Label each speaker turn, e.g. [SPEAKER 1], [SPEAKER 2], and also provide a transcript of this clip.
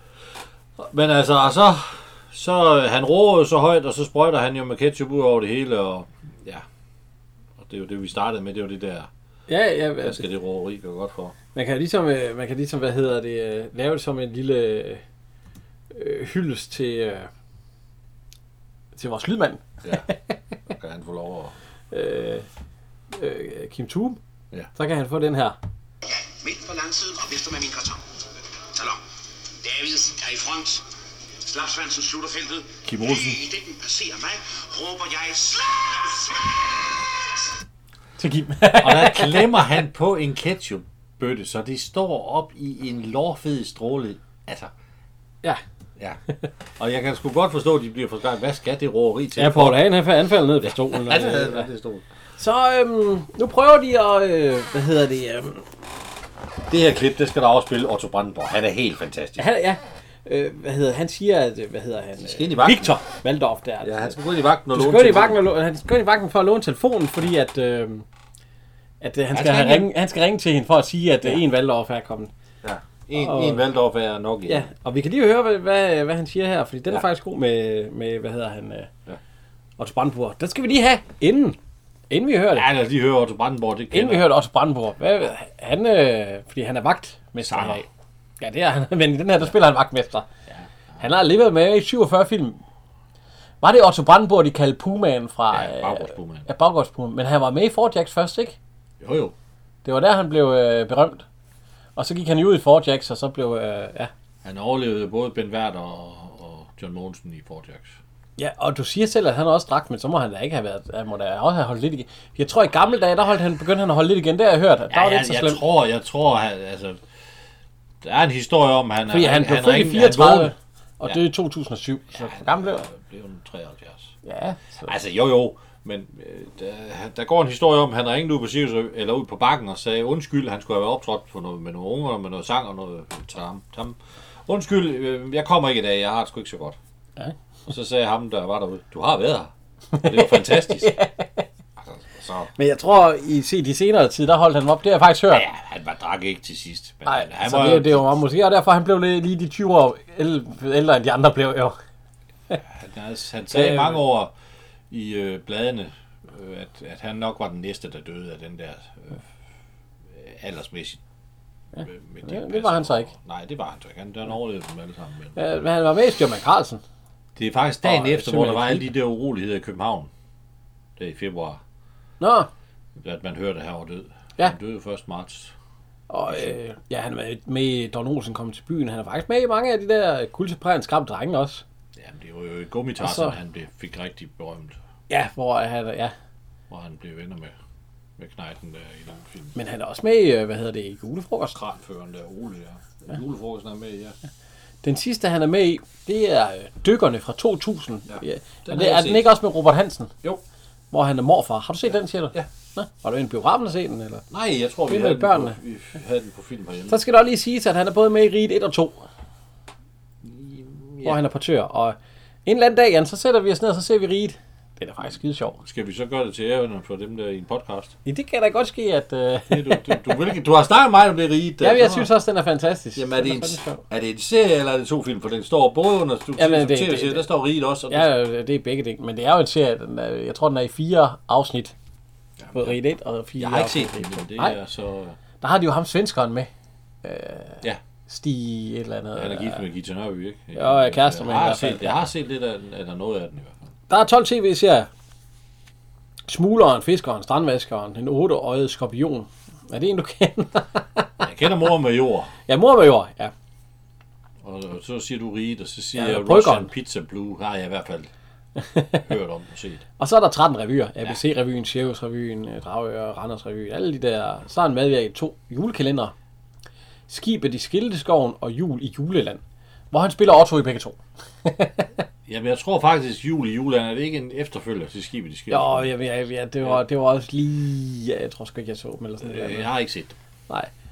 [SPEAKER 1] Men altså, og så, så øh, han roer jo så højt, og så sprøjter han jo med ketchup ud over det hele, og ja. Og det er jo det, vi startede med, det er jo det der,
[SPEAKER 2] ja, ja,
[SPEAKER 1] hvad
[SPEAKER 2] altså,
[SPEAKER 1] skal det roeri gøre godt for?
[SPEAKER 2] Man kan ligesom, øh, man kan ligesom hvad hedder det, øh, lave det som en lille øh, hyldest til, øh, til vores lydmand,
[SPEAKER 1] Ja, så kan han få lov at...
[SPEAKER 2] øh, øh, Kim Thum.
[SPEAKER 1] Ja.
[SPEAKER 2] Så kan han få den her.
[SPEAKER 3] Ja, midt på langsiden og vifter med min karton. Talon. Davids er i front. Slapsvansen slutter feltet.
[SPEAKER 1] Kim Olsen.
[SPEAKER 3] I det, den passerer mig, råber jeg Slapsvans!
[SPEAKER 2] Til Kim.
[SPEAKER 1] Og der klemmer han på en ketchupbøtte, så det står op i en lårfed stråle. Altså,
[SPEAKER 2] ja.
[SPEAKER 1] ja. Og jeg kan sgu godt forstå, at de bliver forskrækket. Hvad skal det roeri til?
[SPEAKER 2] Ja, Paul Hagen, han anfaldet ned på stolen.
[SPEAKER 1] Ja, det havde han, det stod.
[SPEAKER 2] Så øhm, nu prøver de at, øh, hvad hedder det, øhm,
[SPEAKER 1] Det her klip, det skal der også spille Otto Brandenborg. Han er helt fantastisk.
[SPEAKER 2] han, ja, øh, hvad hedder, han siger, at, øh, hvad hedder han,
[SPEAKER 1] skal ind i vagten.
[SPEAKER 2] Victor Valdorf der.
[SPEAKER 1] Ja, han skal gå ind i vagten og
[SPEAKER 2] Du skal
[SPEAKER 1] låne
[SPEAKER 2] gå ind i
[SPEAKER 1] telefonen.
[SPEAKER 2] vagten, og lå- han skal gå ind i vagten for at låne telefonen, fordi at, øh, at øh, han, skal
[SPEAKER 1] skal
[SPEAKER 2] han,
[SPEAKER 1] ringe.
[SPEAKER 2] ringe, han skal ringe til hende for at sige, at ja. en Valdorf er kommet.
[SPEAKER 1] Ja. En, en Valdorf er nok en.
[SPEAKER 2] Ja, og vi kan lige høre, hvad, hvad, hvad han siger her, fordi den ja. er
[SPEAKER 1] Ja.
[SPEAKER 2] faktisk god med, med hvad hedder han, øh, ja.
[SPEAKER 1] Ja.
[SPEAKER 2] Otto Brandenburg. Den skal vi lige have, inden, inden vi hører det. Ja,
[SPEAKER 1] Ja, lad os lige høre Otto Brandenborg. Det
[SPEAKER 2] inden vi
[SPEAKER 1] kender.
[SPEAKER 2] hører det, Otto Brandenburg. Hvad, han, øh, fordi han er vagtmester.
[SPEAKER 1] Nej.
[SPEAKER 2] Nej. Ja, det er han, men i den her, der spiller han vagtmester. Ja. Han har levet med i 47 film. Var det Otto Brandenburg, de kaldte Pumaen fra...
[SPEAKER 1] Ja,
[SPEAKER 2] øh,
[SPEAKER 1] baggårdspumaen.
[SPEAKER 2] Ja, baggårdspumaen. Men han var med i Forjacks først, ikke?
[SPEAKER 1] Jo, jo.
[SPEAKER 2] Det var der, han blev øh, berømt. Og så gik han jo ud i Forjacks, og så blev... Øh, ja.
[SPEAKER 1] Han overlevede både Ben Werther og, og John Mogensen i Fort Jacks.
[SPEAKER 2] ja, og du siger selv, at han også drak, men så må han da ikke have været... Han må da også have holdt lidt igen. Jeg tror, i gamle dage, der holdt han, begyndte han at holde lidt igen. Det har jeg hørt. at Der
[SPEAKER 1] Ja,
[SPEAKER 2] var det
[SPEAKER 1] jeg,
[SPEAKER 2] ikke så
[SPEAKER 1] jeg
[SPEAKER 2] slemt.
[SPEAKER 1] tror, jeg tror, han, altså... Der er en historie om, han
[SPEAKER 2] Fordi han blev
[SPEAKER 1] er
[SPEAKER 2] født i
[SPEAKER 1] ikke-
[SPEAKER 2] 34,
[SPEAKER 1] vågnede-
[SPEAKER 2] og
[SPEAKER 1] Ja.
[SPEAKER 2] døde i 2007. Så hvor gammel blev han?
[SPEAKER 1] Han blev en 73.
[SPEAKER 2] Ja, så.
[SPEAKER 1] Altså, jo jo, men øh, der, der går en historie om, han ringede ud på Sirius, eller ud på bakken og sagde, undskyld, han skulle have været optrådt på noget, med nogle unger, med noget sang og noget tam, tam. Undskyld, øh, jeg kommer ikke i dag, jeg har det sgu ikke så godt.
[SPEAKER 2] Ja.
[SPEAKER 1] Og så sagde ham, der var derude, du har været her. Og det var fantastisk. altså, så,
[SPEAKER 2] Men jeg tror, i se de senere tid, der holdt han op. Det har jeg faktisk hørt.
[SPEAKER 1] ja, han var drak ikke til sidst. Men
[SPEAKER 2] Nej,
[SPEAKER 1] han
[SPEAKER 2] så
[SPEAKER 1] var,
[SPEAKER 2] Altså, det, det var måske, og derfor han blev lige lige de 20 år el- ældre, end de andre blev. Jo.
[SPEAKER 1] han, han sagde
[SPEAKER 2] Øh,
[SPEAKER 1] mange år i øh, bladene, øh, at, at han nok var den næste, der døde af den der øh, aldersmæssigt. Ja, med, med
[SPEAKER 2] det var han så ikke.
[SPEAKER 1] Nej, det var han så ikke. Han, han overlevede dem alle sammen. Men.
[SPEAKER 2] Øh, Men han var med i Stjørman Carlsen.
[SPEAKER 1] Det er faktisk dagen
[SPEAKER 2] Og, øh,
[SPEAKER 1] efter, hvor der
[SPEAKER 2] simpelthen
[SPEAKER 1] var alle de der uroligheder i København. Det er i februar,
[SPEAKER 2] Nå,
[SPEAKER 1] at man hørte, at han var død.
[SPEAKER 2] Ja.
[SPEAKER 1] Han døde 1. marts.
[SPEAKER 2] og øh, ja, han var med i Don Olsen kom til byen. Han er faktisk med i mange af de der kulteprægen skræmte drenge også.
[SPEAKER 1] Jamen, det var jo gummitarsen,
[SPEAKER 2] Og så-
[SPEAKER 1] så... han blev, fik rigtig berømt,
[SPEAKER 2] Ja, hvor han, ja.
[SPEAKER 1] hvor han blev venner med, med knejten der i den film.
[SPEAKER 2] Men han er også med i, øh, hvad hedder det, i julefrokost.
[SPEAKER 1] Kranføren der, Ole der. Ja. Julefrokosten er med, ja.
[SPEAKER 2] Den sidste, han er med i, det er øh, Dykkerne fra 2000. Ja.
[SPEAKER 1] Ja.
[SPEAKER 2] ja.
[SPEAKER 1] Den
[SPEAKER 2] Den
[SPEAKER 1] har
[SPEAKER 2] det,
[SPEAKER 1] jeg
[SPEAKER 2] er den
[SPEAKER 1] set.
[SPEAKER 2] ikke også med Robert Hansen,
[SPEAKER 1] Jo.
[SPEAKER 2] hvor han er morfar? Har du set ja. den, siger du?
[SPEAKER 1] Ja.
[SPEAKER 2] Nå, var du inde i biografen og se den, eller?
[SPEAKER 1] Nej, jeg tror, vi
[SPEAKER 2] Det er
[SPEAKER 1] havde,
[SPEAKER 2] med
[SPEAKER 1] den
[SPEAKER 2] børnene.
[SPEAKER 1] på, vi havde den på film herhjemme.
[SPEAKER 2] Så skal det også lige siges, at han er både med i Riget 1 og 2, ja. hvor han er portør, og En eller anden dag, Jan, så sætter vi os ned, og så ser vi riget. Det er da faktisk skide sjovt.
[SPEAKER 1] Skal vi så gøre det til ærerne for dem der i en podcast?
[SPEAKER 2] Ja, det kan da godt ske, at... Øh...
[SPEAKER 1] Det, du, du, du, vil, du har snakket meget om det rige.
[SPEAKER 2] ja, men jeg synes også, den er fantastisk.
[SPEAKER 1] Jamen, er det,
[SPEAKER 2] Den
[SPEAKER 1] en,
[SPEAKER 2] fandme sjov.
[SPEAKER 1] er det en serie, eller er det to film? For den står både under du,
[SPEAKER 2] Jamen,
[SPEAKER 1] Jamen,
[SPEAKER 2] det-
[SPEAKER 1] det,
[SPEAKER 2] det-
[SPEAKER 1] der står riget også. Og
[SPEAKER 2] Ja, ja, det er begge ting. Men det er jo en serie, den er, jeg tror, den er i fire afsnit. Både Riget 1 og 4
[SPEAKER 1] jeg har ikke set den, men det
[SPEAKER 2] Nej.
[SPEAKER 1] er så...
[SPEAKER 2] Der har de jo ham svenskeren med.
[SPEAKER 1] Ja,
[SPEAKER 2] Stig et eller andet.
[SPEAKER 1] han er gift med Gita Nørby, ikke? Jo,
[SPEAKER 2] jeg er kærester med
[SPEAKER 1] jeg
[SPEAKER 2] hende i
[SPEAKER 1] har
[SPEAKER 2] hvert fald,
[SPEAKER 1] set, Jeg har set lidt af, den- af der noget af den i hvert fald.
[SPEAKER 2] Der er 12 tv-serier. Smugleren, fiskeren, strandvaskeren, en otteøjet skorpion. Er det en, du kender?
[SPEAKER 1] Jeg kender mor med jord,
[SPEAKER 2] ja, mor med jord. Ja.
[SPEAKER 1] og, og så siger du riget, og så siger
[SPEAKER 2] Ja,
[SPEAKER 1] jeg
[SPEAKER 2] bryggeren.
[SPEAKER 1] Russian Pizza Blue, har jeg i hvert fald hørt om og set.
[SPEAKER 2] Og så er der 13 revyer. ABC-revyen, Sjævs-revyen, øh, Dragør, Randers-revyen, alle de der. Så er han medvirket i to julekalender. Skibet i Skildeskoven og Jul i Juleland. Hvor han spiller Otto i begge to.
[SPEAKER 1] Jamen, jeg tror faktisk, jul i julen er det ikke en efterfølger til skibet i skibet.
[SPEAKER 2] Jo, ja, ja, ja, det, var, det var også lige... Ja, jeg tror sgu ikke, jeg så dem eller sådan noget.
[SPEAKER 1] Øh, jeg har ikke set det.
[SPEAKER 2] Nej.